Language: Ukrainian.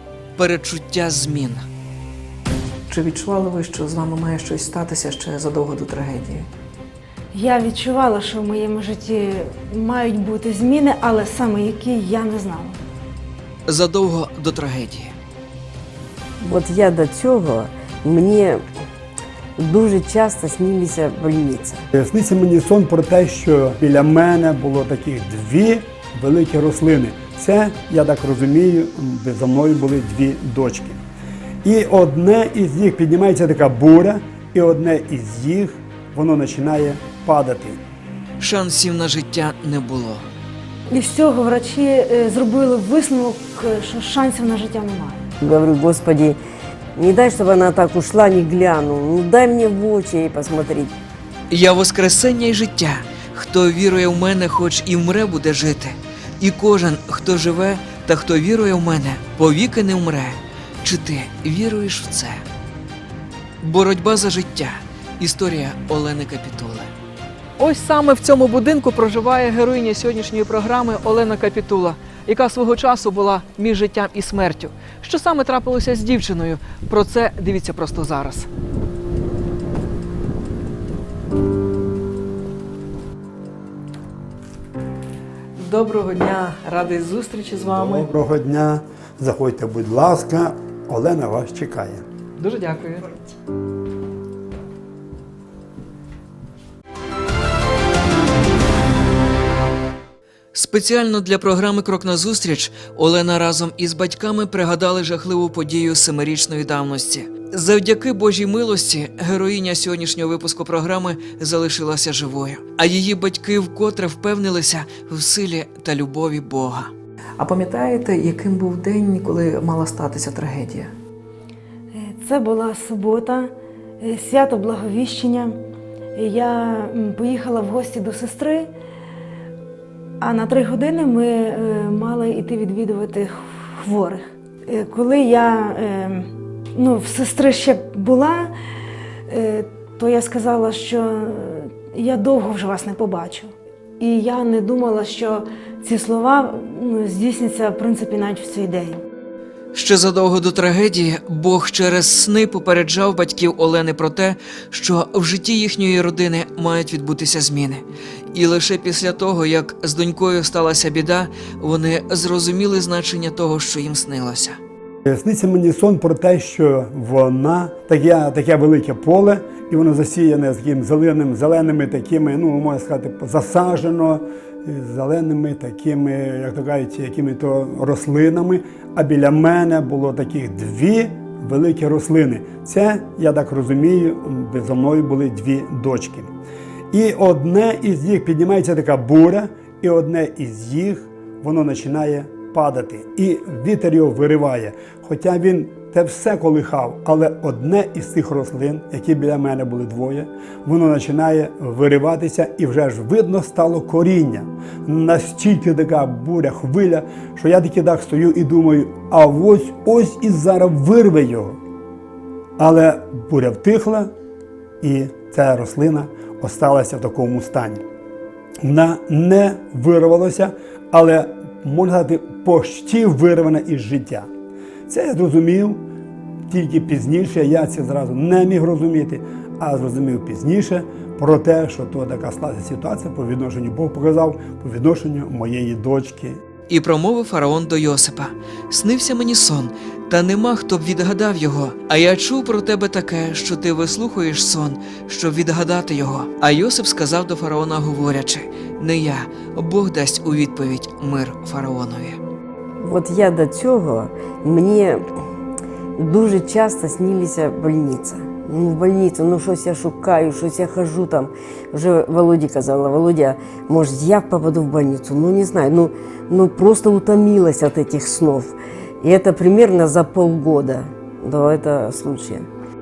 Перечуття змін. Чи відчували ви, що з вами має щось статися ще задовго до трагедії? Я відчувала, що в моєму житті мають бути зміни, але саме які я не знала. Задовго до трагедії. От я до цього мені дуже часто снилися больниці. Сниться мені сон про те, що біля мене було таких дві великі рослини. Це, я так розумію, за мною були дві дочки. І одне із них піднімається така буря, і одне із їх воно починає падати. Шансів на життя не було. І з цього врачі е, зробили висновок, е, що шансів на життя немає. Говорю, Господи, не дай, чтобы она так ушла, не гляну. Ну дай мне в очі її посмотреть. Я воскресення й життя. Хто вірує в мене, хоч і вмре, буде жити. І кожен, хто живе та хто вірує в мене, повіки не вмре. Чи ти віруєш в це? Боротьба за життя. Історія Олени Капітули. Ось саме в цьому будинку проживає героїня сьогоднішньої програми Олена Капітула, яка свого часу була між життям і смертю. Що саме трапилося з дівчиною? Про це дивіться просто зараз. Доброго дня, радий зустрічі з вами. Доброго дня. Заходьте, будь ласка, Олена вас чекає. Дуже дякую. Спеціально для програми Крок на зустріч Олена разом із батьками пригадали жахливу подію семирічної давності. Завдяки Божій милості героїня сьогоднішнього випуску програми залишилася живою, а її батьки вкотре впевнилися в силі та любові Бога. А пам'ятаєте, яким був день, коли мала статися трагедія? Е, Це була субота, е, свято Благовіщення. Я поїхала в гості до сестри, а на три години ми е, мали йти відвідувати хворих. Е, Коли я е, ну, в сестри ще була, то я сказала, що я довго вже вас не побачу. І я не думала, що ці слова ну, здійсняться в принципі навіть в цей день. Ще задовго до трагедії Бог через сни попереджав батьків Олени про те, що в житті їхньої родини мають відбутися зміни. І лише після того, як з донькою сталася біда, вони зрозуміли значення того, що їм снилося. Сниться мені сон про те, що вона таке, таке велике поле, і воно засіяне з таким зеленим, зеленими такими, ну можна сказати, засаджено е, зеленими такими, як то кажуть, якими то рослинами. А біля мене було таких дві великі рослини. Це, я так розумію, за мною були дві дочки. І одне із їх піднімається така буря, і одне із їх воно починає падати. І вітер його вириває. Хоча він те все колихав, але одне із цих рослин, які біля мене були двоє, воно починає вириватися, і вже ж видно стало коріння. Настільки така буря, хвиля, що я таки так стою і думаю, а ось ось і зараз вирве його. Але буря втихла, і ця рослина осталася в такому стані. Вона не вирвалася, але можна сказати, почти вирвана із життя. Це я зрозумів тільки пізніше. Я це зразу не міг розуміти, а зрозумів пізніше про те, що то така склалася ситуація по відношенню Бог показав по відношенню моєї дочки І промовив фараон до Йосипа: Снився мені сон, та нема хто б відгадав його. А я чув про тебе таке, що ти вислухаєш сон, щоб відгадати його. А Йосип сказав до фараона, говорячи: Не я, Бог дасть у відповідь мир фараонові. От я до цього мені дуже часто снілися больниця. Ну, в больницю, ну щось я шукаю, щось я хожу там. Вже Володі казала, Володя, може, я попаду в больницю? Ну не знаю. Ну ну просто утомилася від цих снов. І це примерно за полгода до цього случая.